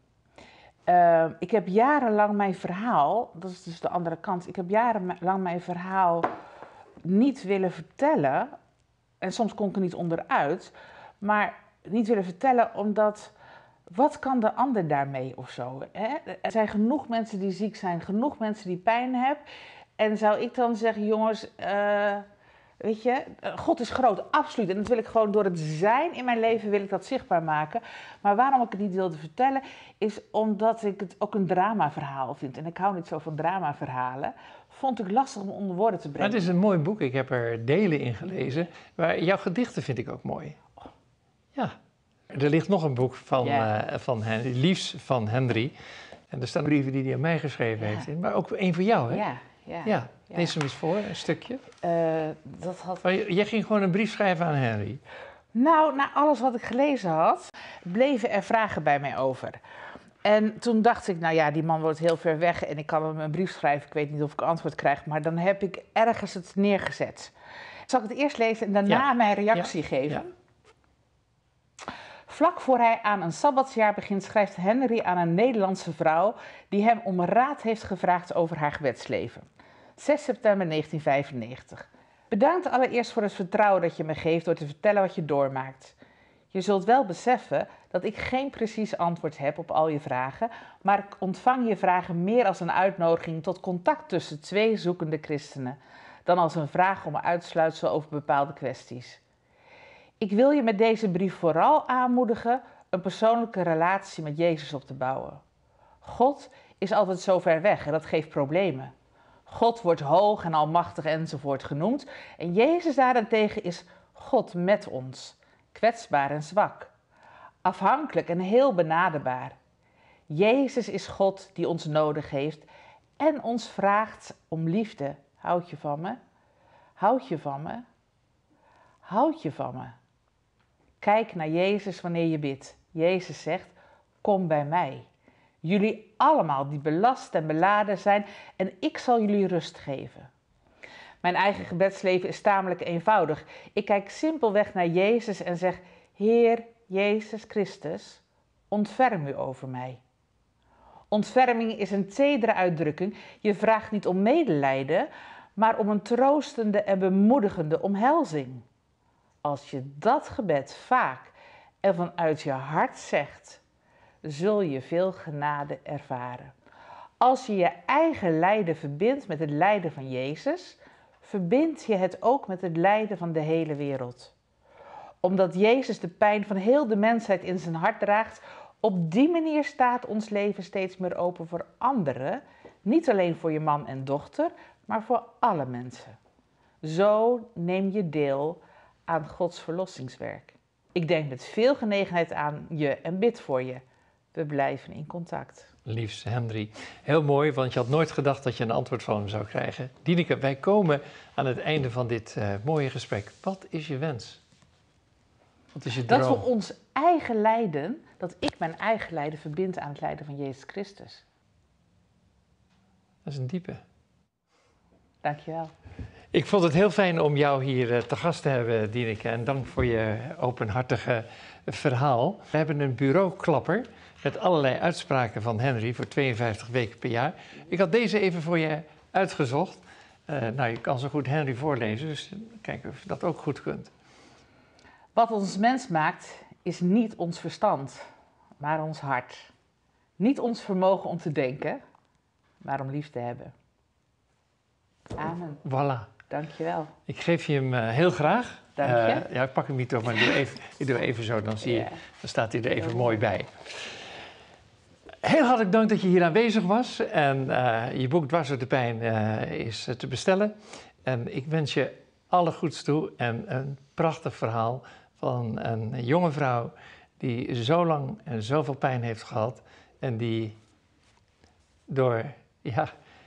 Eh, ik heb jarenlang mijn verhaal, dat is dus de andere kant, ik heb jarenlang mijn verhaal niet willen vertellen. En soms kon ik er niet onderuit, maar niet willen vertellen omdat, wat kan de ander daarmee of zo? Hè? Er zijn genoeg mensen die ziek zijn, genoeg mensen die pijn hebben. En zou ik dan zeggen, jongens, eh, Weet je, God is groot, absoluut. En dat wil ik gewoon door het zijn in mijn leven wil ik dat zichtbaar maken. Maar waarom ik het niet wilde vertellen, is omdat ik het ook een dramaverhaal vind. En ik hou niet zo van dramaverhalen. Vond ik lastig om onder woorden te Maar brengen. het is een mooi boek, ik heb er delen in gelezen. Maar jouw gedichten vind ik ook mooi. Ja. Er ligt nog een boek van, eh, van Henry, Liefs van Henry. En er staan brieven die hij aan mij geschreven Ja. heeft in. Maar ook één voor jou, hè? Ja, ja. Ja, lees hem eens voor, een stukje. Eh, dat had... Maar jij ging gewoon een brief schrijven aan Henry. Nou, na alles wat ik gelezen had, bleven er vragen bij mij over. En toen dacht ik, nou ja, die man wordt heel ver weg en ik kan hem een brief schrijven. Ik weet niet of ik antwoord krijg, maar dan heb ik ergens het neergezet. Zal ik het eerst lezen en daarna Ja. mijn reactie Ja. geven? Ja. Vlak voor hij aan een sabbatsjaar begint, schrijft Henry aan een Nederlandse vrouw die hem om raad heeft gevraagd over haar gebedsleven. 6 september 1995. Bedankt allereerst voor het vertrouwen dat je me geeft door te vertellen wat je doormaakt. Je zult wel beseffen dat ik geen precies antwoord heb op al je vragen, maar ik ontvang je vragen meer als een uitnodiging tot contact tussen twee zoekende christenen, dan als een vraag om uitsluitsel over bepaalde kwesties. Ik wil je met deze brief vooral aanmoedigen een persoonlijke relatie met Jezus op te bouwen. God is altijd zo ver weg en dat geeft problemen. God wordt hoog en almachtig enzovoort genoemd. En Jezus daarentegen is God met ons, kwetsbaar en zwak, afhankelijk en heel benaderbaar. Jezus is God die ons nodig heeft en ons vraagt om liefde. Houd je van me? Houd je van me? Houd je van me? Kijk naar Jezus wanneer je bidt. Jezus zegt: Kom bij mij. Jullie allemaal die belast en beladen zijn, en ik zal jullie rust geven. Mijn eigen gebedsleven is tamelijk eenvoudig. Ik kijk simpelweg naar Jezus en zeg: Heer Jezus Christus, ontferm u over mij. Ontferming is een tedere uitdrukking. Je vraagt niet om medelijden, maar om een troostende en bemoedigende omhelzing. Als je dat gebed vaak en vanuit je hart zegt, zul je veel genade ervaren. Als je je eigen lijden verbindt met het lijden van Jezus, verbind je het ook met het lijden van de hele wereld. Omdat Jezus de pijn van heel de mensheid in zijn hart draagt, op die manier staat ons leven steeds meer open voor anderen. Niet alleen voor je man en dochter, maar voor alle mensen. Zo neem je deel aan Gods verlossingswerk. Ik denk met veel genegenheid aan je en bid voor je. We blijven in contact. Liefst Henry. Heel mooi, want je had nooit gedacht dat je een antwoord van hem zou krijgen. Dieneke, wij komen aan het einde van dit uh, mooie gesprek. Wat is je wens? Wat is je droom? Dat we ons eigen lijden, dat ik mijn eigen lijden verbind aan het lijden van Jezus Christus. Dat is een diepe. Dankjewel. Ik vond het heel fijn om jou hier uh, te gast te hebben, Dieneke. En dank voor je openhartige verhaal. We hebben een bureauklapper met allerlei uitspraken van Henry voor 52 weken per jaar. Ik had deze even voor je uitgezocht. Uh, nou, je kan zo goed Henry voorlezen, dus kijken of je dat ook goed kunt. Wat ons mens maakt, is niet ons verstand, maar ons hart. Niet ons vermogen om te denken, maar om lief te hebben. Amen. Voilà. Dankjewel. Ik geef je hem uh, heel graag. Dank je. Uh, ja, ik pak hem niet door, maar ik doe even, ik doe even zo, dan, zie je, dan staat hij er even mooi bij. Heel hartelijk dank dat je hier aanwezig was. En uh, je boek Dwars door de Pijn is te bestellen. En ik wens je alle goeds toe en een prachtig verhaal van een jonge vrouw die zo lang en zoveel pijn heeft gehad. En die door, ja...